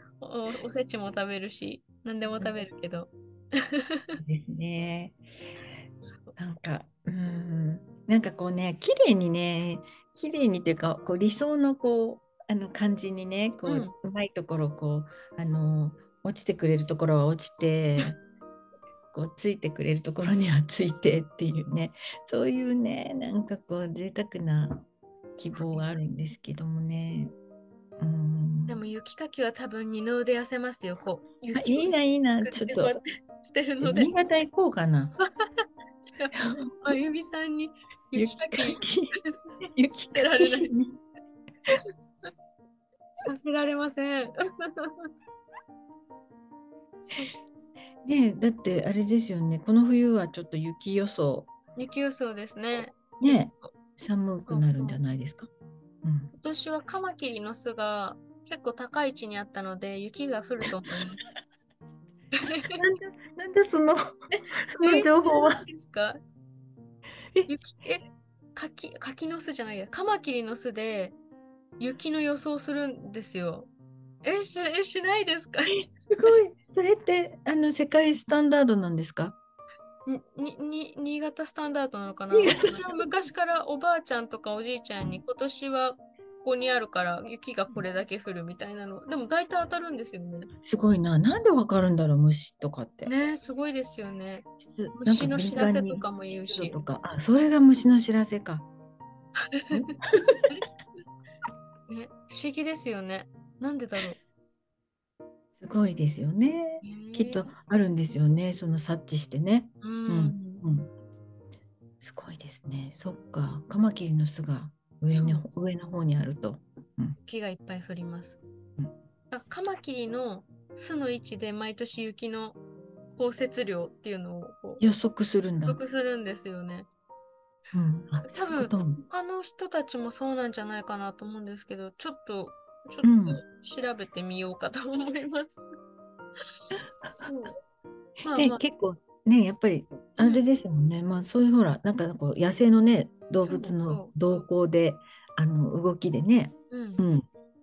お、おおせちも食べるし、何でも食べるけど。ですね。なんか、うん、なんかこうね、綺麗にね、綺麗にっていうか、こう理想のこう、あの感じにね、こう、うんうまいところ、こう、あの、落ちてくれるところは落ちて、こう、ついてくれるところにはついてっていうね、そういうね、なんかこう、贅沢な希望があるんですけどもね。うん、でも雪かきは多分二の腕痩せますよ。こう。いいな、いいな、作ちょっと。してるので。新、潟行こうかな。まゆみさんに雪かき雪せられない。に。させられません。ねえだってあれですよね。この冬はちょっと雪予想。雪予想ですね。ね寒くなるんじゃないですか？うん今年はカマキリの巣が結構高い位置にあったので雪が降ると思います。なんで その その情報は？えですか？え？雪え柿柿の巣じゃないや。カマキリの巣で雪の予想するんですよ。えしえしないですか？すごい。それってあの世界スタンダードなんですか？ににに新潟スタンダードなのかな？昔からおばあちゃんとかおじいちゃんに今年はここにあるから雪がこれだけ降るみたいなの。でも大体当たるんですよね。すごいな。なんでわかるんだろう虫とかって。ねすごいですよね。虫の知らせとかも言うし。とか。あそれが虫の知らせか。ね不思議ですよね。なんでだろう。すごいですよね。きっとあるんですよね。その察知してね。ううんん、うん、すごいですね。そっか。カマキリの巣が上にそう。上の方にあると。雪がいっぱい降ります。うん。カマキリの巣の位置で毎年雪の降雪量っていうのを予測するんだ。予測するんですよね。うん、あ多分他の人たちもそうなんじゃないかなと思うんですけど、ちょっとちょうん。っと調べてみようかと思います。そう。まあねまあ、結構ねやっぱりあれですもんね、まあそういうほらなんかこう野生のね動物の動向であの動きでね、うん。う、ん、